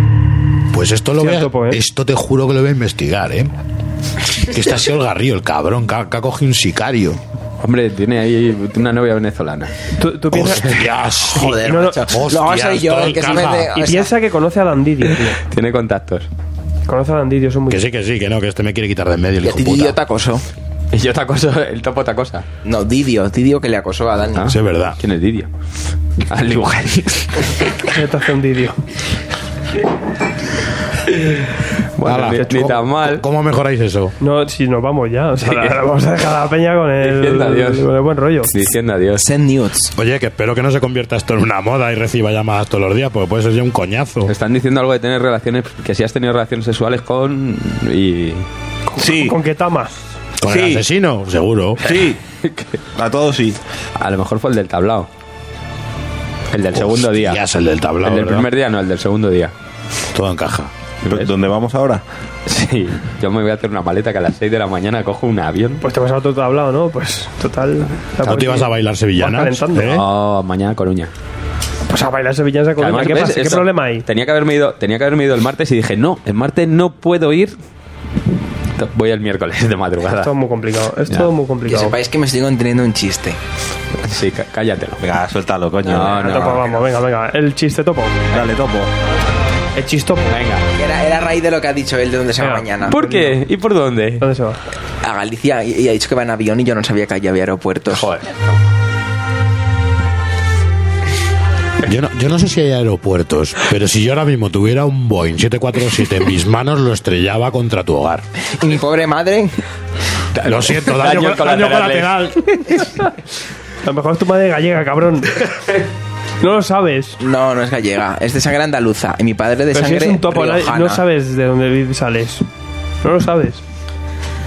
Pues esto lo voy Cierto, a, pues. Esto te juro que lo voy a investigar, ¿eh? Que este ha sido el garrío, el cabrón, que ha, que ha cogido un sicario. Hombre, tiene ahí una novia venezolana. ¿Tú, tú piensas... ¡Hostias! Joder, no, no. macho. Hostias, Luego soy yo todo el que se encaja. mete. Y o sea, piensa que conoce a Landidio, tío. Tiene contactos. Conoce a Landidio, eso es muy... Que sí, que sí, que no, que este me quiere quitar de en medio el y a hijo ti puta. Didio te acosó. Y yo te acoso, el topo te acosa. No, Didio, Didio que le acosó a Dani. Ah. Sí, es verdad. ¿Quién es Didio? Al dibujar. ¿Qué te hace un Didio? Bueno, Ala, ni, ni ¿cómo- tan mal. ¿Cómo mejoráis eso? No, si nos vamos ya. O sea, ahora vamos a dejar a la peña con el, Diciendo adiós. con el buen rollo. Diciendo adiós. Send nudes. Oye, que espero que no se convierta esto en una moda y reciba llamadas todos los días, porque puede ser ya un coñazo. Están diciendo algo de tener relaciones, que si has tenido relaciones sexuales con... y... Sí, ¿Con qué tama? Con el Sí. asesino, seguro. sí. A todos sí. A lo mejor fue el del tablao. El del segundo día. Ya es el del tablao, el del ¿verdad? primer día no, el del segundo día. Todo encaja. ¿Ves? ¿Dónde vamos ahora? Sí, yo me voy a hacer una maleta que a las 6 de la mañana cojo un avión. Pues te vas a otro tablado, ¿no? Pues, total... ¿No te ibas a bailar sevillanas? calentando. ¿Eh? Oh, mañana Coruña. Pues a bailar sevillanas a Que Coruña. además, ¿Qué, ¿ves? pasa? ¿Qué Eso- problema hay? Tenía que, haberme ido, tenía que haberme ido el martes y dije, no, el martes no puedo ir. Voy el miércoles de madrugada. Es todo muy complicado. Es Ya. todo muy Que complicado. sepáis que me estoy conteniendo un chiste. Sí, cá- cállatelo. Venga, suéltalo, coño. No, Topo, no. vamos, venga, venga. El chiste topo. Dale, topo. El chistopo. Venga. Era, era a raíz de lo que ha dicho él de dónde se va Venga. mañana. ¿Por qué? ¿Y por dónde? ¿Dónde se va? A Galicia y, y ha dicho que va en avión y yo no sabía que allí había aeropuertos. Joder. Yo no, yo no sé si hay aeropuertos, pero si yo ahora mismo tuviera un Boeing 747 en mis manos, lo estrellaba contra tu hogar. Y mi pobre madre Lo siento, daño, Daño daño colateral. colateral. A lo mejor es tu madre gallega, cabrón. No lo sabes. No, no es gallega, es de sangre andaluza. Y mi padre de Pero si sangre es un topo, nadie- riojana. no sabes de dónde vi- sales. No lo sabes.